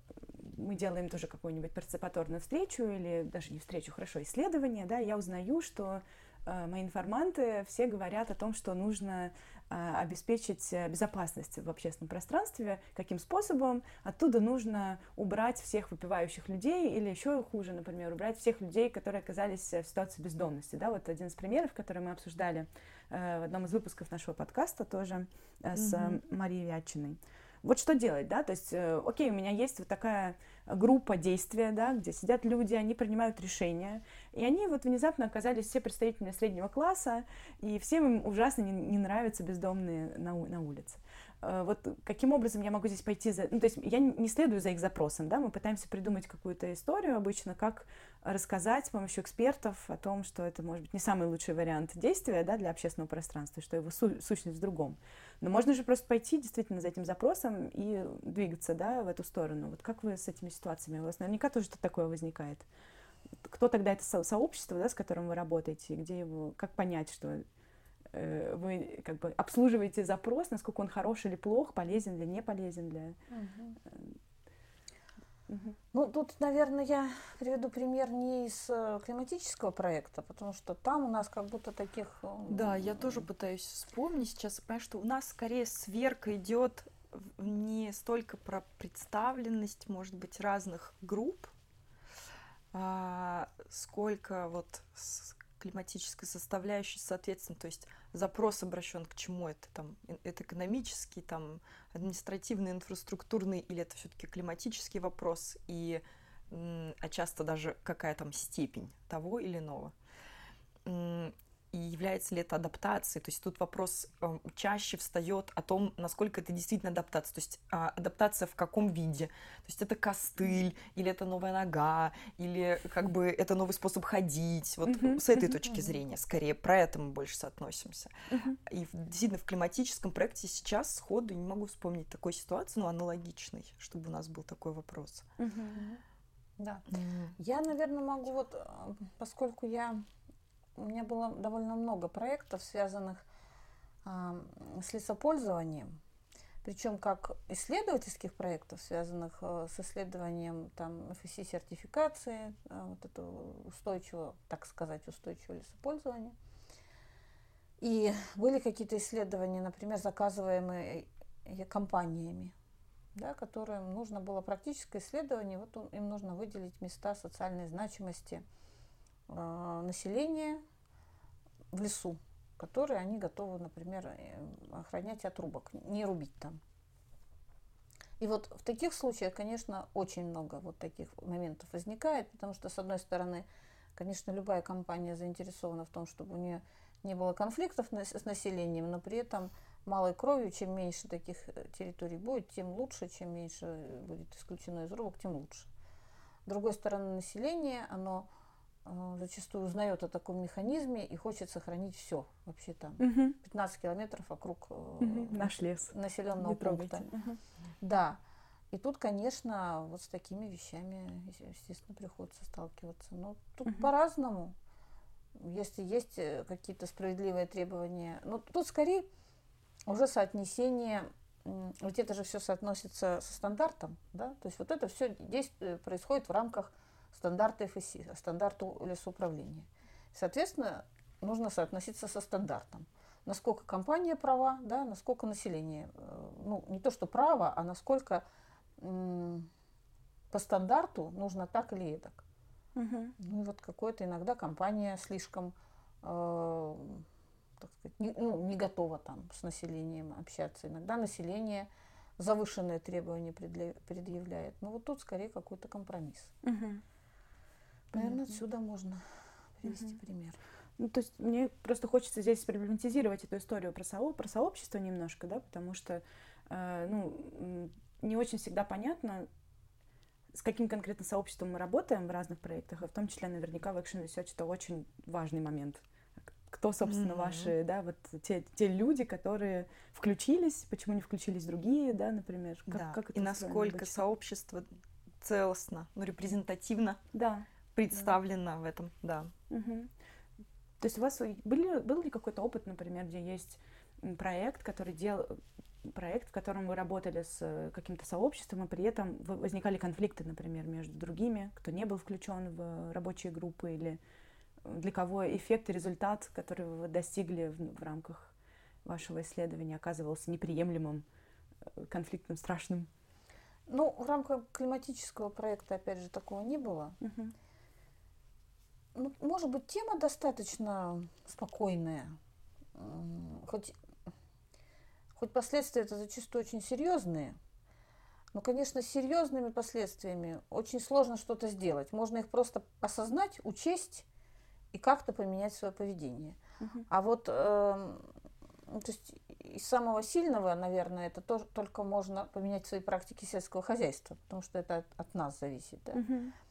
мы делаем тоже какую-нибудь парticipаторную встречу или даже не встречу, хорошо, исследование, да, я узнаю, что э, мои информанты все говорят о том, что нужно э, обеспечить э, безопасность в общественном пространстве. Каким способом? Оттуда нужно убрать всех выпивающих людей или еще хуже, например, убрать всех людей, которые оказались э, в ситуации бездомности. Да, вот один из примеров, который мы обсуждали э, в одном из выпусков нашего подкаста тоже э, с э, Марией Вятчиной. Вот что делать, да, то есть, э, окей, у меня есть вот такая группа действия, да, где сидят люди, они принимают решения, и они вот внезапно оказались все представители среднего класса, и всем им ужасно не, не нравятся бездомные на, на улице. Э, Вот каким образом я могу здесь пойти за... Ну, то есть я не следую за их запросом, да, мы пытаемся придумать какую-то историю обычно, как рассказать с помощью экспертов о том, что это может быть не самый лучший вариант действия, да, для общественного пространства, что его су- сущность в другом. Но можно же просто пойти действительно за этим запросом и двигаться, да, в эту сторону. Вот как вы с этими ситуациями? У вас наверняка тоже что-то такое возникает. Кто тогда это со- сообщество, да, с которым вы работаете, и где его, как понять, что э, вы как бы обслуживаете запрос, насколько он хорош или плох, полезен или не полезен для... Мгм. Ну, тут, наверное, я приведу пример не из э, климатического проекта, потому что там у нас как будто таких... э, Да, я тоже пытаюсь вспомнить сейчас, понимаю, что у нас скорее сверка идет не столько про представленность, может быть, разных групп, а, сколько вот с климатической составляющей, соответственно, то есть запрос обращен к чему? Это там, это экономический, там, административный, инфраструктурный, или это все-таки климатический вопрос, и а часто даже какая там степень того или иного и является ли это адаптацией. То есть тут вопрос э, чаще встает о том, насколько это действительно адаптация. То есть э, адаптация в каком виде. То есть это костыль, или это новая нога, или как бы это новый способ ходить. Вот uh-huh, с этой uh-huh, точки зрения скорее про это мы больше соотносимся. Uh-huh. И действительно в климатическом проекте сейчас сходу не могу вспомнить такой ситуации, но аналогичной, чтобы у нас был такой вопрос. Uh-huh. Да. Mm. Я, наверное, могу вот, э, поскольку я у меня было довольно много проектов, связанных э, с лесопользованием, причем как исследовательских проектов, связанных э, с исследованием там FSC сертификации, э, вот этого устойчивого, так сказать, устойчивого лесопользования. И были какие-то исследования, например, заказываемые компаниями, да, которым нужно было практическое исследование, вот им нужно выделить места социальной значимости – э, населения в лесу, которые они готовы, например, э, охранять от рубок, не рубить там. И вот в таких случаях, конечно, очень много вот таких моментов возникает, потому что, с одной стороны, конечно, любая компания заинтересована в том, чтобы у нее не было конфликтов с населением, но при этом малой кровью, чем меньше таких э, территорий будет, тем лучше, чем меньше будет исключено из рубок, тем лучше. С другой стороны, население, оно зачастую узнает о таком механизме и хочет сохранить все вообще там угу. 15 километров вокруг угу. наш лес населенного пункта. Угу. Да. И тут, конечно, вот с такими вещами, естественно, приходится сталкиваться. Но тут угу. по-разному. Если есть э, какие-то справедливые требования, но тут скорее уже соотнесение, ведь это же все соотносится со стандартом, да, то есть вот это все действие происходит в рамках стандарты ФСИ, стандарту лесоуправления. Соответственно, нужно соотноситься со стандартом. Насколько компания права, да, насколько население, э, ну, не то что право, а насколько по стандарту нужно так или так. Угу. Ну, и вот какое-то иногда компания слишком э, так сказать, не, ну, не готова там с населением общаться. Иногда население завышенные требования предъявляет. Но вот тут скорее какой-то компромисс. Угу. Наверное, отсюда можно привести угу. пример. Ну, то есть мне просто хочется здесь проблематизировать эту историю про, со, про сообщество немножко, да, потому что, э, ну, не очень всегда понятно, с каким конкретно сообществом мы работаем в разных проектах, и в том числе наверняка в Action Research это очень важный момент. Кто, собственно, mm-hmm. ваши, да, вот те, те люди, которые включились, почему не включились другие, да, например. Как, да. как это и насколько сообщество целостно, ну, репрезентативно. Да представлена в этом, да. Угу. То есть у вас были, был ли какой-то опыт, например, где есть проект, который делал проект, в котором вы работали с э, каким-то сообществом, и при этом возникали конфликты, например, между другими, кто не был включен в рабочие группы, или для кого эффект и результат, который вы достигли в, в рамках вашего исследования, оказывался неприемлемым, э, конфликтным, страшным? Ну, в рамках климатического проекта, опять же, такого не было. Uh-huh ну, может быть, тема достаточно спокойная. Хоть, хоть последствия это зачастую очень серьезные, но, конечно, с серьезными последствиями очень сложно что-то сделать. Можно их просто осознать, учесть и как-то поменять свое поведение. Uh-huh. А вот э, то есть из самого сильного, наверное, это тоже только можно поменять свои практики сельского хозяйства, потому что это от, от нас зависит. Да? Uh-huh.